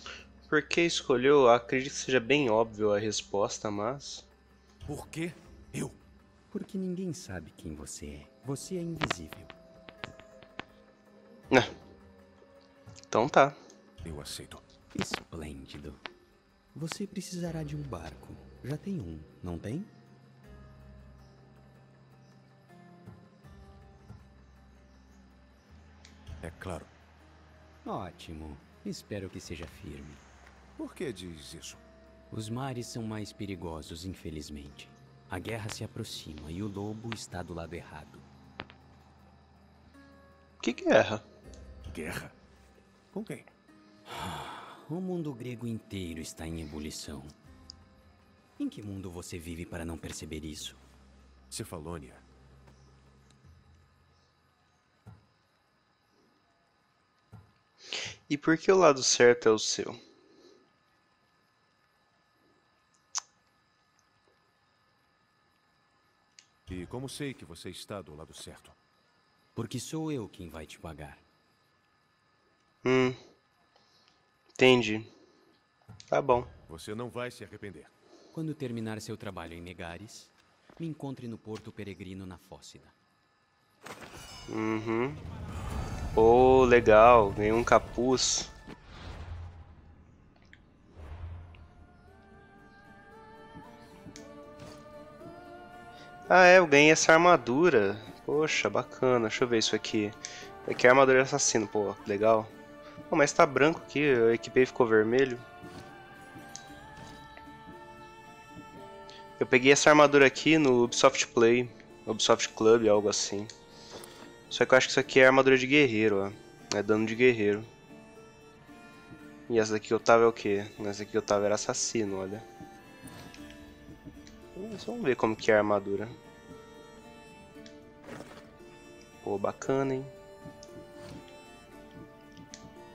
Por que escolheu? Eu acredito que seja bem óbvio a resposta, mas... Por quê? Eu? Porque ninguém sabe quem você é. Você é invisível. Ah. Então tá. Eu aceito. Esplêndido. Você precisará de um barco. Já tem um, não tem? É claro. Ótimo. Espero que seja firme. Por que diz isso? Os mares são mais perigosos, infelizmente. A guerra se aproxima e o lobo está do lado errado. Que guerra? Guerra? Com quem? O mundo grego inteiro está em ebulição. Em que mundo você vive para não perceber isso? Cefalônia. E por que o lado certo é o seu? E como sei que você está do lado certo? Porque sou eu quem vai te pagar. Hum. Entendi. Tá bom. Você não vai se arrepender. Quando terminar seu trabalho em Megares, me encontre no Porto Peregrino na Fócida. Uhum. Oh, legal. Ganhei um capuz. Ah, é, eu ganhei essa armadura. Poxa, bacana. Deixa eu ver isso aqui. Aqui é a armadura de assassino, pô, legal. Pô, mas tá branco aqui, eu equipei ficou vermelho. Eu peguei essa armadura aqui no Ubisoft Play, Ubisoft Club, algo assim. Só que eu acho que isso aqui é armadura de guerreiro, ó. É dano de guerreiro. E essa daqui que eu tava é o quê? Essa aqui que eu tava era assassino, olha. Mas vamos ver como que é a armadura. Pô, bacana, hein?